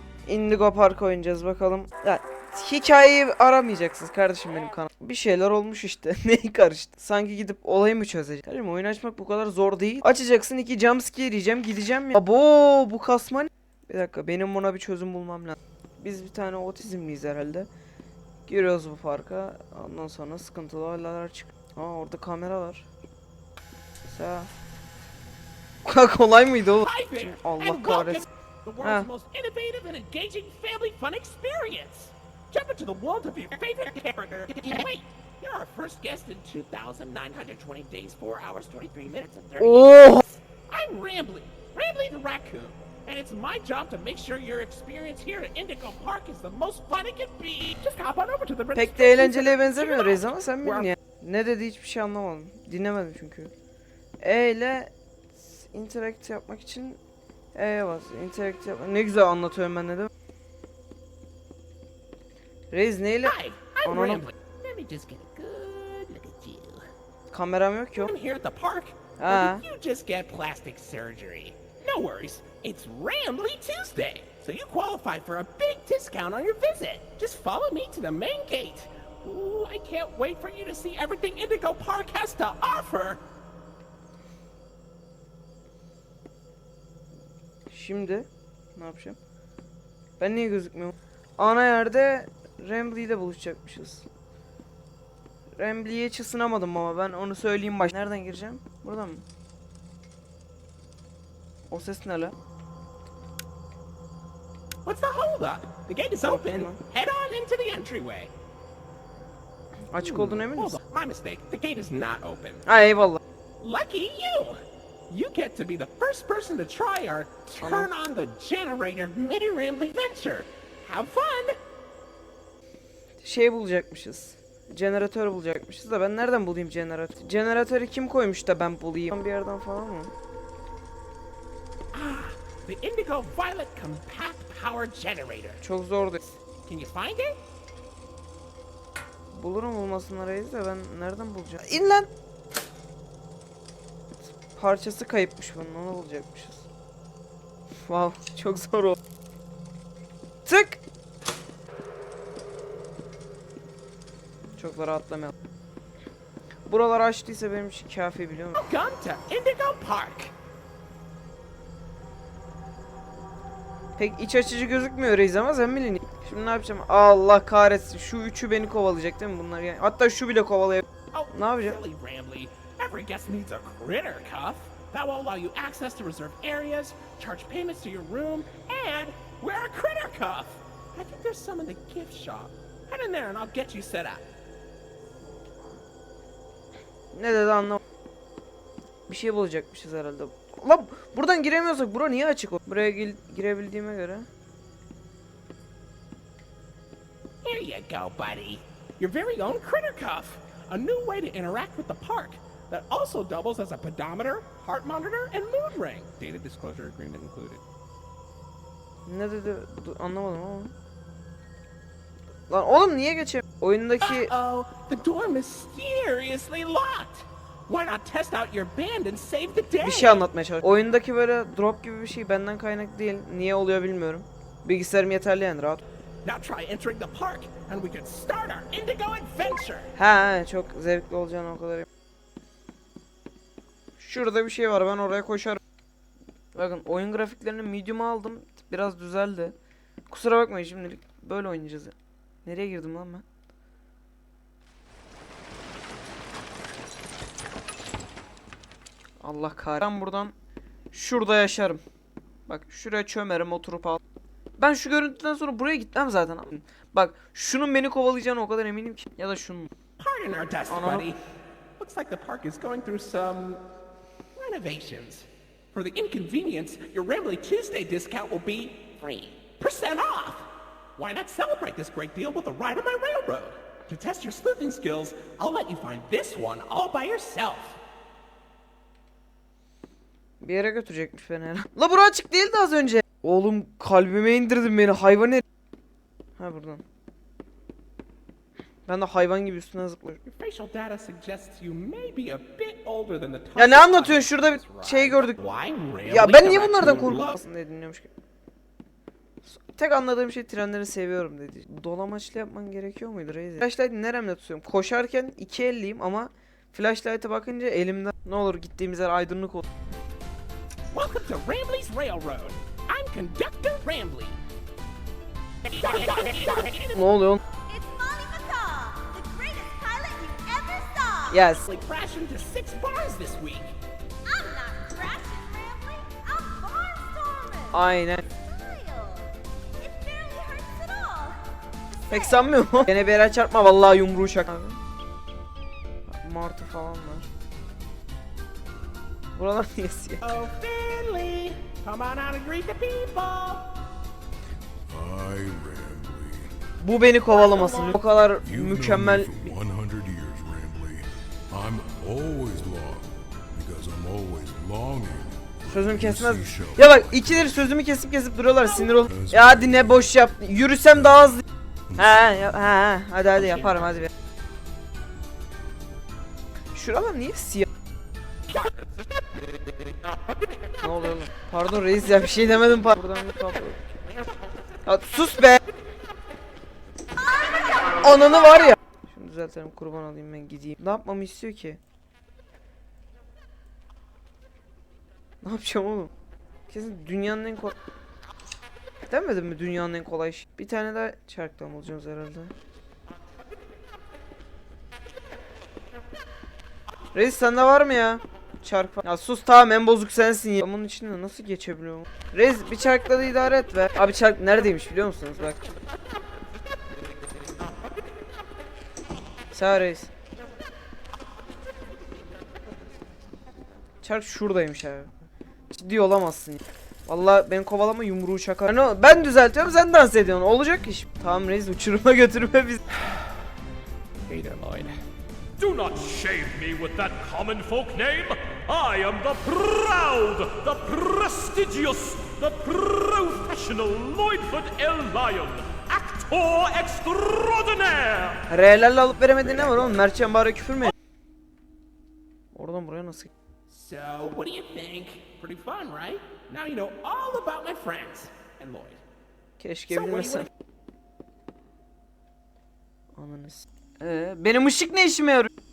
Indigo Park oynayacağız bakalım. Ya, hikayeyi aramayacaksınız kardeşim benim kanal. Bir şeyler olmuş işte. Neyi karıştı? Sanki gidip olayı mı çözecek? Kardeşim oyun açmak bu kadar zor değil. Açacaksın iki jumpscare yiyeceğim gideceğim ya. Abo bu kasma ne? Bir dakika benim buna bir çözüm bulmam lazım. Biz bir tane otizmliyiz herhalde. Giriyoruz bu parka. Ondan sonra sıkıntılı olaylar çık. Aa orada kamera var. Mesela... Kolay mıydı oğlum? Allah kahretsin. The world's Ah. most innovative and engaging family fun experience. Jump into the world of your favorite character. Wait, you're our first guest in 2,920 days, 4 hours, 23 minutes, and 30 Oh! I'm Rambly, Rambly the raccoon, and it's my job to make sure your experience here at Indigo Park is the most fun it can be. Just hop on over to the Pek de eğlenceliye benzemiyor it ama sen bilin ya. Ne dedi hiçbir şey anlamadım. Dinlemedim çünkü. E ile interact yapmak için E'ye bas. Interact yapmak. Ne güzel anlatıyorum ben dedim. Reis neyle? Hi, I'm Ananı-. Let me just get a good look at you. Kameram yok ki. I'm here at the park. Ah. you just get plastic surgery? No worries. It's Rambly Tuesday, so you qualify for a big discount on your visit. Just follow me to the main gate. Ooh, I can't wait for you to see everything Indigo Park has to offer. Şimdi ne yapacağım? Ben niye gözükmüyorum? Ana yerde Rambly ile buluşacakmışız. Rambly'ye hiç ısınamadım ama ben onu söyleyeyim baş. Nereden gireceğim? Buradan mı? O ses ne la? What's the holdup? The gate is open. Head on into the entryway. Açık olduğunu emin Hold misin? my mistake. The gate is not open. Ha eyvallah. Lucky you! You get to be the first person to try our turn on the generator mini Rambly venture. Have fun! Şey bulacakmışız. Jeneratör bulacakmışız da ben nereden bulayım jeneratör? Jeneratörü kim koymuş da ben bulayım? Bir yerden falan mı? The Indigo Violet Compact Power Generator. Çok zordu. Can you find it? Bulurum bulmasınlar reis de ben nereden bulacağım? İn lan! Parçası kayıpmış bunun onu bulacakmışız. Wow çok zor oldu. Tık! Çok da rahatlamayalım. Buraları açtıysa benim için kafi biliyor musun? Welcome to Indigo Park. Pek iç açıcı gözükmüyor reis ama sen bilin. Şimdi ne yapacağım? Allah kahretsin şu üçü beni kovalayacak değil mi bunlar yani? Hatta şu bile kovalayabilir. Oh, Ne yapacağım? Every guest needs a critter cuff. That will allow you access to reserved areas, charge payments to your room, and wear a critter cuff. I think there's some in the gift shop. Head in there and I'll get you set up. Ne dedi anlamadım. Bir şey bulacakmışız herhalde. Lan buradan giremiyorsak bura niye açık? o? Buraya girebildiğime göre. Here you go, buddy. Your very own critter cuff. A new way to interact with the park that also doubles as a pedometer, heart monitor, and mood ring. Data disclosure agreement included. Ne dedi anlamadım ama. Lan oğlum niye geçeyim? Oyundaki Uh-oh, the door mysteriously locked. Why not test out your band and save the day? bir şey anlatmaya çalışıyorum. Oyundaki böyle drop gibi bir şey benden kaynak değil. Niye oluyor bilmiyorum. Bilgisayarım yeterli yani rahat. Now try entering the park, and we can start our Indigo adventure. He, çok zevkli olacağını o kadar. Şurada bir şey var ben oraya koşarım. Bakın oyun grafiklerini medium'a aldım. Biraz düzeldi. Kusura bakmayın şimdilik böyle oynayacağız. ya. Nereye girdim lan ben? Allah kahretsin. Ben buradan şurada yaşarım. Bak şuraya çömerim oturup al. Ben şu görüntüden sonra buraya gitmem zaten. Bak şunun beni kovalayacağını o kadar eminim ki. Ya da şunun. Buddy. Looks like the park is going through some renovations. For the inconvenience, your Rambly Tuesday discount will be 3% off. Why not celebrate this great deal with a ride on my railroad? To test your sleuthing skills, I'll let you find this one all by yourself. Bir yere götürecekmiş beni. La bura açık değildi az önce. Oğlum kalbime indirdin beni hayvan. Ha buradan. Ben de hayvan gibi üstüne zıplıyorum. Ya ne anlatıyorsun? Şurada bir şey gördük. Ya ben niye bunlardan korkmasın diye dinliyormuş ki. Tek anladığım şey trenleri seviyorum dedi. Dolamaçlı yapman gerekiyor muydu reis? Flashlight neremle tutuyorum? Koşarken iki elliyim ama flashlight'a bakınca elimden ne olur gittiğimiz yer aydınlık olur. Welcome to Rambley's Railroad. I'm Conductor Rambley. Ne oluyor? Yes. We crashed into six bars this week. I'm not crashing, Rambley. I'm barnstorming. Aynen. Pek sanmıyorum. Gene bir yere çarpma vallahi yumruğu şak. Martı falan var. Buralar niye siyah? Oh, Finley, come on out and greet the people. I, Rambley. Bu beni kovalamasın. O kadar mükemmel I'm always lost because I'm always longing Sözümü kesmez. Ya bak ikileri sözümü kesip kesip duruyorlar sinir ol. Ya hadi ne boş yap. Yürüsem daha hızlı. He he he. hadi hadi yaparım hadi be. Şuralar niye siyah? ne oluyor oğlum? Pardon reis ya bir şey demedim pardon. Buradan bir kapı. Ya sus be. Ananı var ya. Düzeltelim kurban alayım ben gideyim. Ne yapmamı istiyor ki? Ne yapacağım oğlum? Kesin dünyanın en kolay... Demedim mi dünyanın en kolay şey? Bir tane daha çarktan bulacağız herhalde. Reis sende var mı ya? Çark. Ya sus tamam en bozuk sensin ya. Bunun içinde nasıl geçebiliyorum? Reis bir çarkla da idare et be. Abi çark neredeymiş biliyor musunuz bak. Sağ reis. Çark şuradaymış abi. Ciddi olamazsın ya. Vallahi ben kovalama yumruğu çakar. Ben, ben düzeltiyorum sen dans ediyorsun. Olacak iş. Tamam reis uçuruma götürme biz. Lloyd. Do not shame me with that common folk name. I am the proud, the prestigious, the professional Lloydford L. Lion, actor extraordinaire. Reallerle alıp veremediğin ne var oğlum? Mertcan bari küfür mü? Oradan buraya nasıl? So, what do you think? Pretty fun, right? Now you know all about my friends and Lloyd. Keşke So, what do you bilmesem. Ananı s- Ee, benim ışık ne işime yarıyor?